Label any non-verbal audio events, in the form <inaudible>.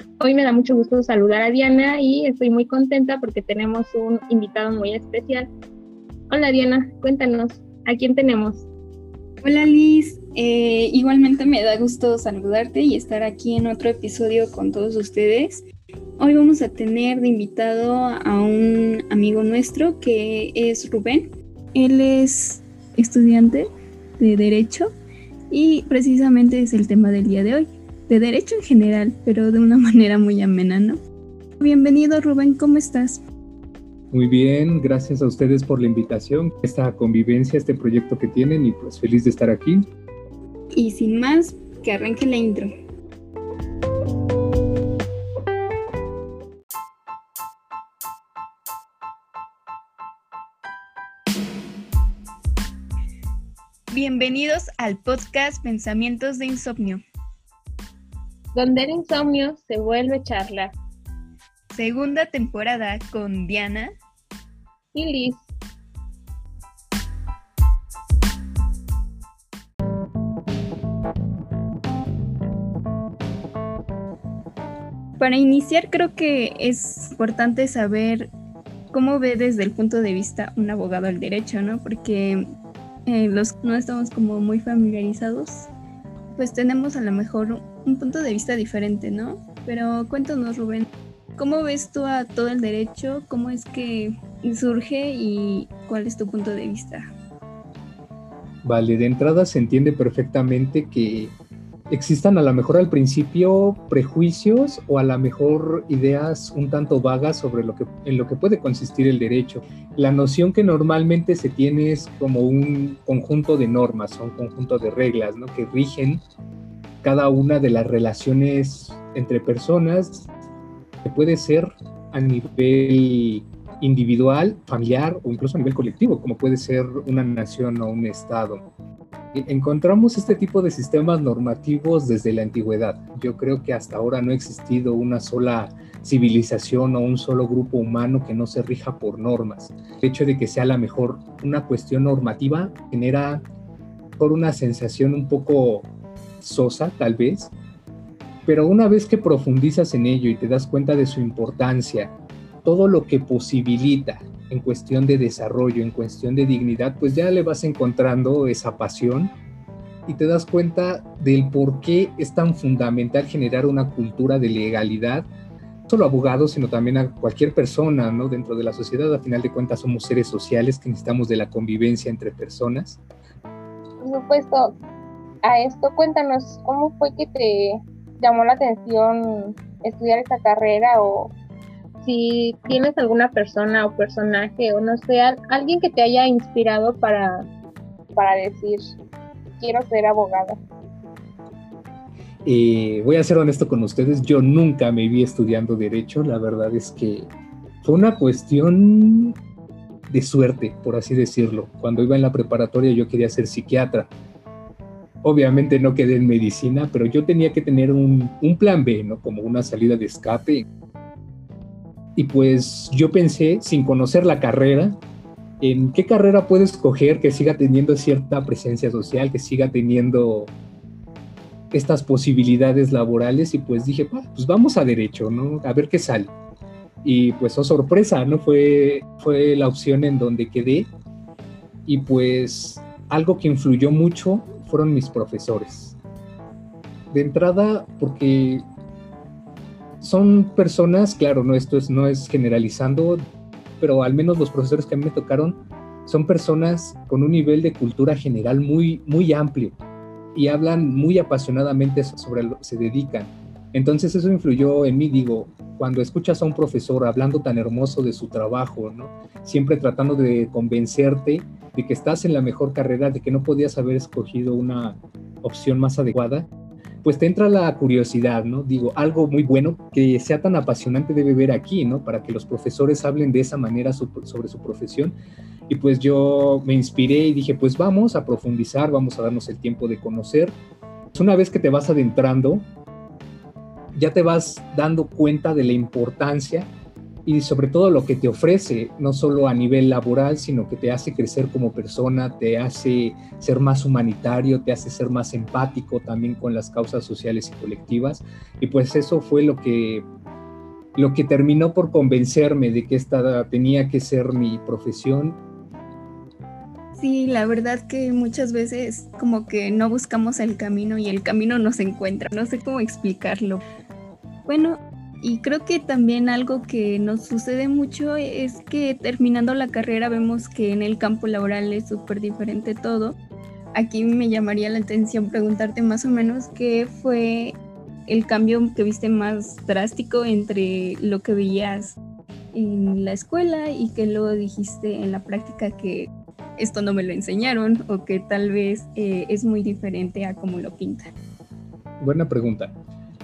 Hoy me da mucho gusto saludar a Diana y estoy muy contenta porque tenemos un invitado muy especial. Hola Diana, cuéntanos, ¿a quién tenemos? Hola Liz, eh, igualmente me da gusto saludarte y estar aquí en otro episodio con todos ustedes. Hoy vamos a tener de invitado a un amigo nuestro que es Rubén. Él es estudiante de Derecho y precisamente es el tema del día de hoy, de Derecho en general, pero de una <laughs> manera muy amena, ¿no? Bienvenido Rubén, ¿cómo estás? Muy bien, gracias a ustedes por la invitación, esta convivencia, este proyecto que tienen y pues feliz de estar aquí. Y sin más, que arranque la intro. Bienvenidos al podcast Pensamientos de Insomnio. Donde el insomnio se vuelve charla. Segunda temporada con Diana y Liz. Para iniciar creo que es importante saber cómo ve desde el punto de vista un abogado el derecho, ¿no? Porque eh, los no estamos como muy familiarizados, pues tenemos a lo mejor un punto de vista diferente, ¿no? Pero cuéntanos, Rubén, ¿cómo ves tú a todo el derecho? ¿Cómo es que surge y cuál es tu punto de vista? Vale, de entrada se entiende perfectamente que existan a lo mejor al principio prejuicios o a lo mejor ideas un tanto vagas sobre lo que, en lo que puede consistir el derecho. La noción que normalmente se tiene es como un conjunto de normas, un conjunto de reglas ¿no? que rigen cada una de las relaciones entre personas, que puede ser a nivel individual, familiar o incluso a nivel colectivo, como puede ser una nación o un estado encontramos este tipo de sistemas normativos desde la antigüedad. Yo creo que hasta ahora no ha existido una sola civilización o un solo grupo humano que no se rija por normas. El hecho de que sea la mejor una cuestión normativa genera por una sensación un poco sosa, tal vez, pero una vez que profundizas en ello y te das cuenta de su importancia, todo lo que posibilita en cuestión de desarrollo, en cuestión de dignidad, pues ya le vas encontrando esa pasión y te das cuenta del por qué es tan fundamental generar una cultura de legalidad, no solo abogados, sino también a cualquier persona, ¿no? Dentro de la sociedad, a final de cuentas somos seres sociales que necesitamos de la convivencia entre personas. Por supuesto, a esto cuéntanos, ¿cómo fue que te llamó la atención estudiar esta carrera o si tienes alguna persona o personaje o no sé, alguien que te haya inspirado para, para decir, quiero ser abogada. Voy a ser honesto con ustedes, yo nunca me vi estudiando derecho, la verdad es que fue una cuestión de suerte, por así decirlo. Cuando iba en la preparatoria yo quería ser psiquiatra. Obviamente no quedé en medicina, pero yo tenía que tener un, un plan B, ¿no? Como una salida de escape. Y pues yo pensé, sin conocer la carrera, en qué carrera puedo escoger que siga teniendo cierta presencia social, que siga teniendo estas posibilidades laborales y pues dije, pues vamos a derecho, ¿no? A ver qué sale. Y pues, oh sorpresa, ¿no? Fue, fue la opción en donde quedé y pues algo que influyó mucho fueron mis profesores. De entrada, porque son personas, claro, no esto es, no es generalizando, pero al menos los profesores que a mí me tocaron son personas con un nivel de cultura general muy, muy amplio y hablan muy apasionadamente sobre lo que se dedican. Entonces eso influyó en mí, digo, cuando escuchas a un profesor hablando tan hermoso de su trabajo, ¿no? siempre tratando de convencerte de que estás en la mejor carrera, de que no podías haber escogido una opción más adecuada, pues te entra la curiosidad, ¿no? Digo, algo muy bueno que sea tan apasionante debe ver aquí, ¿no? Para que los profesores hablen de esa manera sobre su profesión. Y pues yo me inspiré y dije, pues vamos a profundizar, vamos a darnos el tiempo de conocer. Pues una vez que te vas adentrando, ya te vas dando cuenta de la importancia y sobre todo lo que te ofrece, no solo a nivel laboral, sino que te hace crecer como persona, te hace ser más humanitario, te hace ser más empático también con las causas sociales y colectivas. Y pues eso fue lo que, lo que terminó por convencerme de que esta tenía que ser mi profesión. Sí, la verdad que muchas veces como que no buscamos el camino y el camino nos encuentra. No sé cómo explicarlo. Bueno, y creo que también algo que nos sucede mucho es que terminando la carrera vemos que en el campo laboral es súper diferente todo. Aquí me llamaría la atención preguntarte más o menos qué fue el cambio que viste más drástico entre lo que veías en la escuela y que luego dijiste en la práctica que esto no me lo enseñaron o que tal vez eh, es muy diferente a como lo pintan. Buena pregunta.